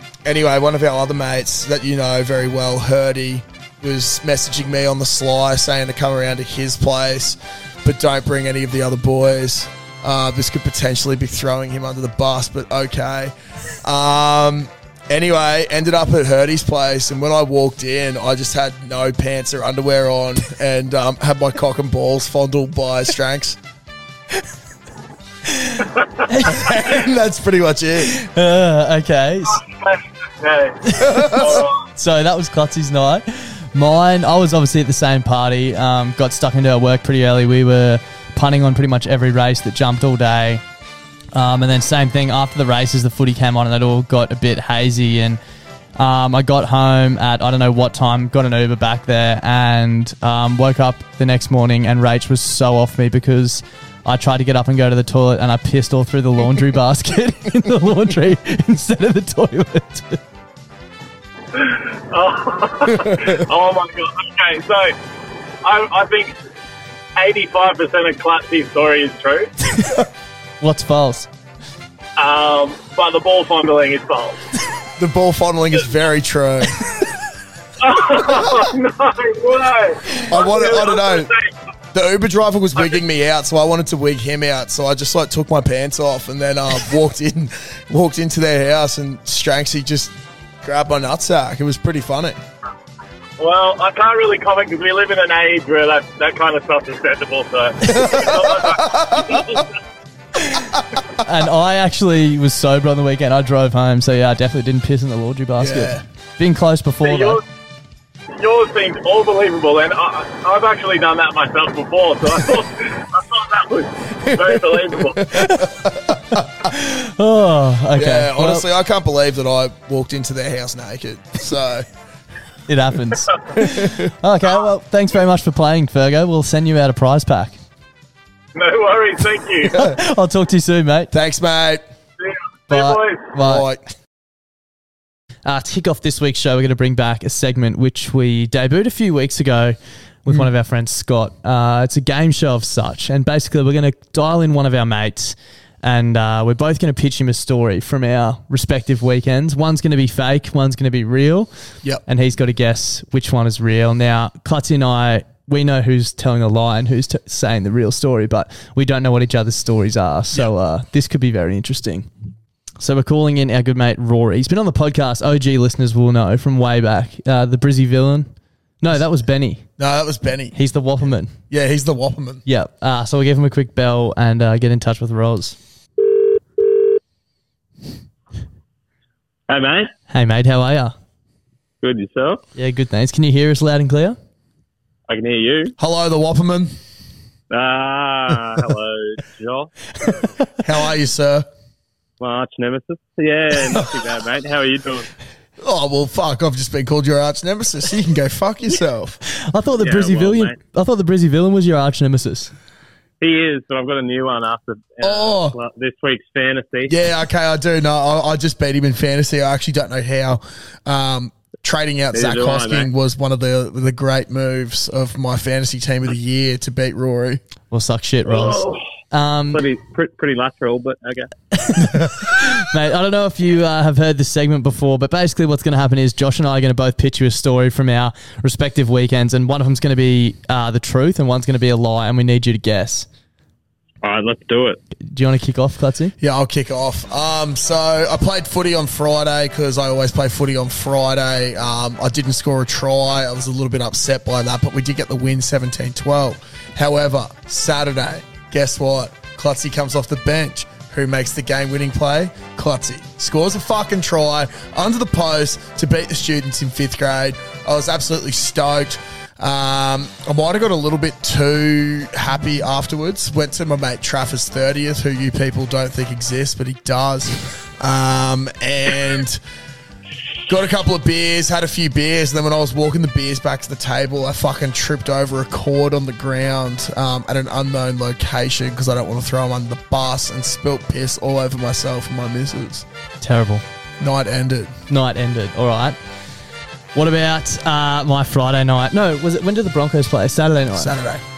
anyway, one of our other mates that you know very well, Herdy, was messaging me on the sly saying to come around to his place, but don't bring any of the other boys. Uh, this could potentially be throwing him under the bus, but okay. Um, anyway, ended up at Herdy's place, and when I walked in, I just had no pants or underwear on and um, had my cock and balls fondled by Stranks. and that's pretty much it. Uh, okay, s- Yeah. all right. so that was Clutzy's night. Mine, I was obviously at the same party, um, got stuck into our work pretty early. We were punting on pretty much every race that jumped all day. Um, and then same thing, after the races, the footy came on and it all got a bit hazy. And um, I got home at I don't know what time, got an Uber back there, and um, woke up the next morning and Rach was so off me because I tried to get up and go to the toilet and I pissed all through the laundry basket in the laundry instead of the toilet. Oh my god. Okay. So, I, I think 85% of Clutzy's story is true, What's false? um, but the ball fondling is false. The ball fondling is very true. no way. I want to, I don't know. know. The Uber driver was wigging me out, so I wanted to wig him out. So I just like took my pants off and then um, walked in, walked into their house, and Stranksy just grabbed my nutsack. It was pretty funny. Well, I can't really comment because we live in an age where that, that kind of stuff's acceptable. So, And I actually was sober on the weekend. I drove home, so yeah, I definitely didn't piss in the laundry basket. Yeah. Been close before though. yours, yours seems all believable, and I, I've actually done that myself before. So I thought, I thought that was very believable. Oh, okay. Yeah, Well, honestly, I can't believe that I walked into their house naked. So it happens. okay, well, thanks very much for playing, Fergo. We'll send you out a prize pack. No worries. Thank you. See I'll talk to you soon, mate. thanks, mate. you- see you, Bye. boys. Bye. Bye. Uh, to kick off this week's show, we're going to bring back a segment which we debuted a few weeks ago with one of our friends, Scott. Uh, it's a game show of such. And basically, we're going to dial in one of our mates and uh, we're both going to pitch him a story from our respective weekends. One's going to be fake, one's going to be real. Yep. And he's got to guess which one is real. Now, Clutzy and I, we know who's telling a lie and who's t- saying the real story, but we don't know what each other's stories are. So uh, this could be very interesting. So we're calling in our good mate Rory. He's been on the podcast. OG listeners will know from way back. Uh, the Brizzy villain. No, that was Benny. No, that was Benny. He's the Whopperman. Yeah, he's the Whopperman. Yeah. Uh, so we'll give him a quick bell and uh, get in touch with Roz. Hey, mate. Hey, mate, how are ya? Good yourself? Yeah, good thanks. Can you hear us loud and clear? I can hear you. Hello, the Whopperman. Ah, hello, Josh. How are you, sir? My arch nemesis. Yeah, not too bad, mate. How are you doing? Oh well, fuck! I've just been called your arch nemesis. You can go fuck yourself. I thought the Yeah, Brizzy well, villain. mate. I thought the Brizzy villain was your arch nemesis. He is, but I've got a new one after uh, Oh. well, this week's fantasy. Yeah, okay, I do. No, I, I just beat him in fantasy. I actually don't know how. Um, trading out Neither Zach do I, Hosking mate. was one of the the great moves of my fantasy team of the year to beat Rory. Well, suck shit, Roz. Oh. Um, Pretty, pretty, pretty lateral, but okay. Mate, I don't know if you uh, have heard this segment before, but basically what's going to happen is Josh and I are going to both pitch you a story from our respective weekends, and one of them's going to be uh, the truth and one's going to be a lie, and we need you to guess. All right, let's do it. Do you want to kick off, Clutzy? Yeah, I'll kick off. Um, so I played footy on Friday because I always play footy on Friday. Um, I didn't score a try. I was a little bit upset by that, but we did get the win 17 12. However, Saturday, guess what? Klutzy comes off the bench. Who makes the game winning play? Klutzy. Scores a fucking try under the post to beat the students in fifth grade. I was absolutely stoked. Um, I might have got a little bit too happy afterwards. Went to my mate Trafford's 30th, who you people don't think exists, but he does. Um, and got a couple of beers, had a few beers. And then when I was walking the beers back to the table, I fucking tripped over a cord on the ground um, at an unknown location because I don't want to throw him under the bus and spilt piss all over myself and my missus. Terrible. Night ended. Night ended. All right. What about uh, my Friday night? No, was it when did the Broncos play? Saturday night. Saturday.